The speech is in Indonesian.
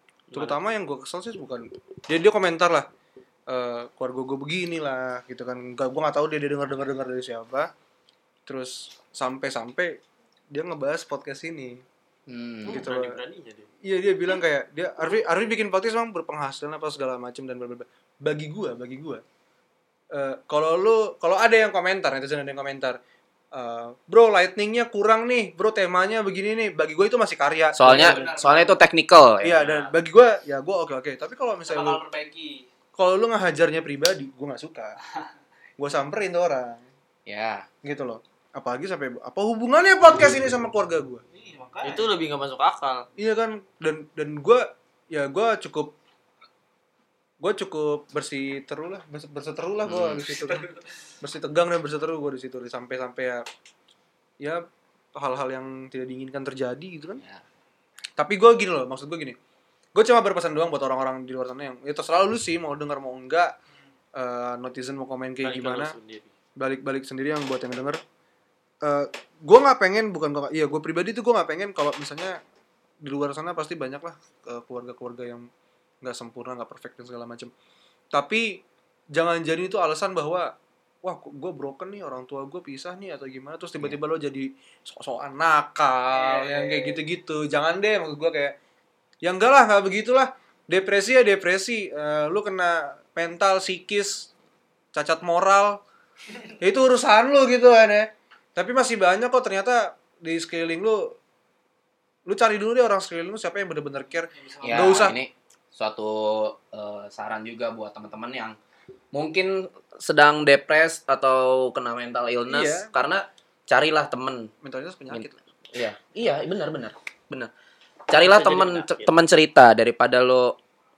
Terutama yang gua kesel sih bukan dia dia komentar lah eh keluarga gue begini lah gitu kan gak, gue nggak tahu dia, dia dengar dengar dengar dari siapa terus sampai sampai dia ngebahas podcast ini Hmm. Hmm, Gitu. berani-beraninya dia. iya dia bilang kayak dia Arfi Arfi bikin podcast emang berpenghasilan apa segala macam dan blablabla. bagi gue bagi gue eh, kalau lu kalau ada yang komentar netizen ada yang komentar eh, bro lightningnya kurang nih bro temanya begini nih bagi gue itu masih karya Soalnya soalnya itu technical ya. iya dan bagi gue ya gue oke oke tapi kalau misalnya lu- bakal perbaiki. kalau lu ngehajarnya pribadi gue nggak suka gue samperin tuh orang Ya. gitu loh apalagi sampai apa hubungannya podcast ini sama keluarga gue Iya, makanya. Itu lebih nggak masuk akal. iya kan dan dan gue ya gue cukup gue cukup bersih teru lah bers- berseteru lah gue di situ kan. bersih tegang dan berseteru gue di situ sampai sampai ya ya hal-hal yang tidak diinginkan terjadi gitu kan Ya. tapi gue gini loh maksud gue gini gue cuma berpesan doang buat orang-orang di luar sana yang ya terserah lu sih mau denger mau enggak eh, netizen mau komen kayak Balik ke lu gimana sendiri. balik-balik sendiri yang buat yang denger eh gue nggak pengen bukan gua nggak- iya gue pribadi tuh gue nggak pengen kalau misalnya di luar sana pasti banyak lah eh, keluarga-keluarga yang nggak sempurna nggak perfect dan segala macam tapi jangan jadi itu alasan bahwa wah gue broken nih orang tua gue pisah nih atau gimana terus tiba-tiba lo jadi sok-sokan nakal Iya, yang iya, kayak iya. gitu-gitu jangan deh maksud gue kayak ya enggak lah nggak begitulah depresi ya depresi Eh, lu kena mental psikis cacat moral ya itu urusan lu gitu kan ya tapi masih banyak kok ternyata di sekeliling lu lu cari dulu deh orang sekeliling lu siapa yang bener-bener care ya, Nggak usah. ini suatu eh, saran juga buat teman-teman yang mungkin sedang depres atau kena mental illness Iya. karena carilah temen mentalitas penyakit iya iya benar benar benar carilah Bisa jadi temen penyakit. ce- temen cerita daripada lo